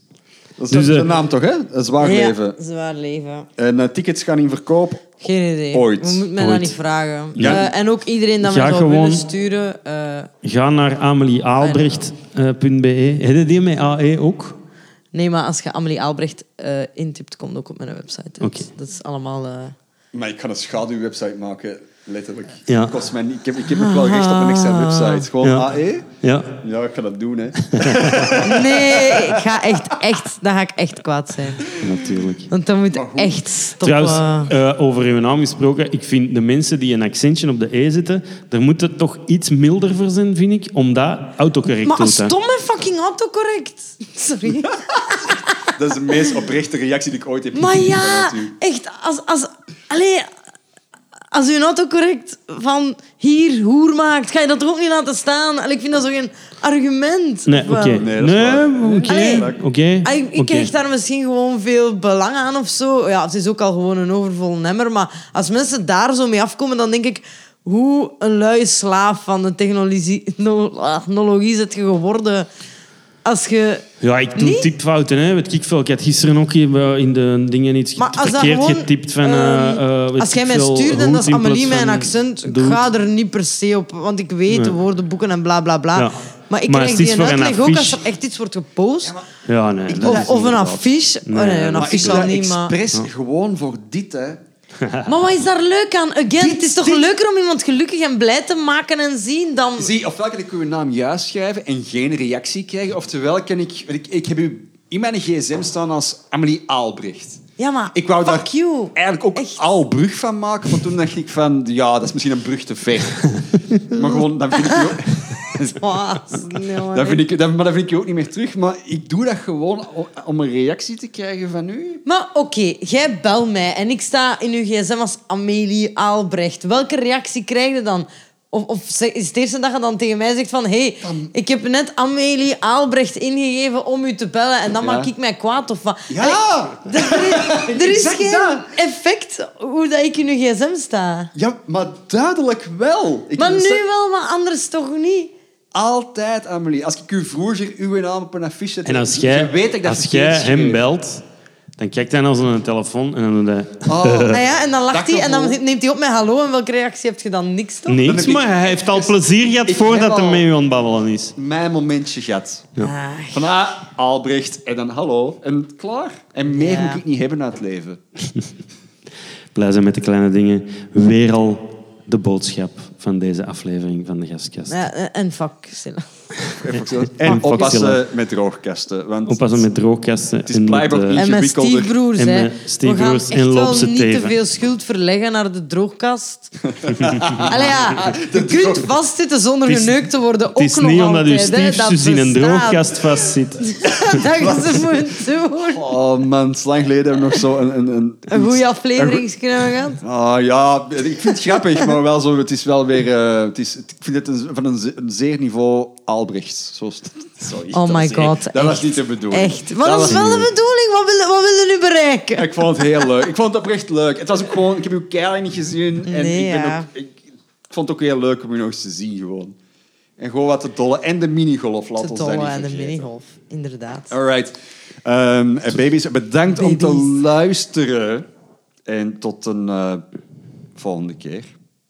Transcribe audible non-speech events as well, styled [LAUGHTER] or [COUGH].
Dat is Dus, de- eh, de naam toch, hè? Een zwaar leven. Ja, zwaar leven. En eh, tickets gaan in verkoop. Geen idee. Ooit. We moeten mij Ooit. dat niet vragen. Ja. Eh, en ook iedereen dat Ga mij zou gewoon- willen sturen... eh, Ga naar eh, amelieaalbrecht.be. Heb je E. die met AE ook? Nee, maar als je Amelie Albrecht eh, intipt, komt ook op mijn website. Dat, Oké. dat is allemaal... eh, Maar ik kan een schaduwwebsite maken, letterlijk. Ja. Ah. Dat Kost mij niet. Ik, heb, ik heb ook wel recht op een extra website. Gewoon Ja. AE. Ja. Ja, ik ga dat doen, hè. Nee, ik ga echt, echt... Dan ga ik echt kwaad zijn. Natuurlijk. Want dan moet goed. echt stoppen. Trouwens, eh, over uw naam gesproken, ik vind de mensen die een accentje op de E zetten, daar moet het toch iets milder voor zijn, vind ik, omdat autocorrect maar doet dat. stom en fucking autocorrect. Sorry. Dat is de meest oprechte reactie die ik ooit heb Maar gekregen ja, vanuit u. echt, als... als allee, als u een autocorrect van hier, hoer maakt, ga je dat toch ook niet laten staan? Allee, ik vind dat zo geen argument. Nee, of oké. wel? Nee, Nee, dat is waar. oké. Allee. Oké. Ah, ik ik oké. hecht daar misschien gewoon veel belang aan of zo. Ja, het is ook al gewoon een overvol nemmer. Maar als mensen daar zo mee afkomen, dan denk ik... hoe een luie slaaf van de technologie ah, technologie zit je geworden als je... Ja, ik doe Niet? typfouten, hè. Weet ik veel. Ik had gisteren ook hier bij- in de dingen iets Maar als dat verkeerd gewoon, getypt van... ehm, eh, eh, weet als jij ik mij veel, stuurt en goed dat is in plaats Amelie mijn van accent, ik doet. ga er niet per se op, want ik weet de Nee. woordenboeken en bla bla bla. Ja. Maar ik Maar krijg het is die voor een uitleg ook als affiche. er echt iets wordt gepost. Ja, nee. dat is Of, of niet een waar. affiche. Oh, nee, een Maar ik affiche doe al dat niet, maar... expres gewoon voor dit, hè. Maar wat is daar leuk aan? Again, het is toch dit- leuker om iemand gelukkig en blij te maken en zien dan... Zie, ofwel kan ik uw naam juist schrijven en geen reactie krijgen, oftewel kan ik... Ik, ik heb u in mijn gsm staan als Amelie Aalbrecht. Ja, maar Ik wou fuck daar you. eigenlijk ook Echt. Aalbrug van maken, maar toen dacht ik van, ja, dat is misschien een brug te [LAUGHS] ver. maar gewoon, dan vind ik... u ook- Oh, [LAUGHS] nee, man. Dat vind ik, dat, maar dat vind ik je ook niet meer terug. Maar ik doe dat gewoon o- om een reactie te krijgen van u. Maar oké, jij bel mij en ik sta in uw gsm als Amelie Aalbrecht. Welke reactie krijg je dan? Of, of ze- is het de eerste dat je dan tegen mij zegt van... Hé, hey, ik heb net Amelie Aalbrecht ingegeven om u te bellen en dan Ja. maak ik mij kwaad of wat? Ja! Allee, er, [LAUGHS] er is, er is Exact geen dat. effect hoe dat ik in uw gsm sta. Ja, maar duidelijk wel. Ik Maar doe nu ze- wel, maar anders toch niet? Altijd, Amelie. Als ik u vroeger uw naam op een affiche zet, En als dan jij, weet ik dat als verkeerd jij schreef. hem belt, dan kijkt hij naar zijn telefoon en dan doet hij... Eh, [LAUGHS] Oh, Nou ja, en dan lacht Dat hij en dan gevoel. neemt hij op met hallo. En welke reactie heb je dan? Niks toch? Niks, ik- maar hij heeft al plezier gehad ik voordat heb hij al- met u aan het babbelen is. mijn momentje gehad. Ah, Van ah, Albrecht en dan hallo en klaar. En meer Ja. moet ik niet hebben uit het leven. Blij zijn met de kleine dingen. Weer al de boodschap van deze aflevering van de Gastkast. ja, eh, en fuck. Silla. En fuck oppassen Zilla. met droogkasten. Want Oppassen met droogkasten. is en met, blijkbaar eh, niet- En mijn ingewikkelder. stiefbroers, En hè. mijn stiefbroers We gaan en echt wel loop ze niet te tegen. veel schuld verleggen naar [LAUGHS] de droogkast. Allee, ja, je kunt droog- vastzitten zonder Het is- geneukt te worden. het is ook nog niet omdat uw altijd, hè. Dat stiefzus in een bestaat. droogkast vastzit. [LAUGHS] dat je ze moet doen. Oh man, het is lang geleden hebben we nog zo een... Een, een, Een goede aflevering kunnen we gaan. Ah ja, ik vind het grappig, maar wel zo. Het is wel weer. eh, het is, ik vind het een, van een, ze- een zeer niveau Albrechts. Zo, st- sorry, Oh dat my is- god. Dat echt. was niet de bedoeling. Echt. Wat Dat was was wel de bedoeling? Wat willen wat willen jullie bereiken? Ik vond het heel leuk. Ik vond het oprecht leuk. Het was ook gewoon. Ik heb uw keihard niet gezien. En Nee, ik, ben ja. ook, ik, ik vond het ook heel leuk om u nog eens te zien gewoon. En gewoon wat te dolle. En de minigolf, laat De ons dat niet dolle en de vergeten. minigolf, inderdaad. Alright. Ehm, eh, baby's, bedankt om te Baby's. luisteren. En tot een eh, volgende keer.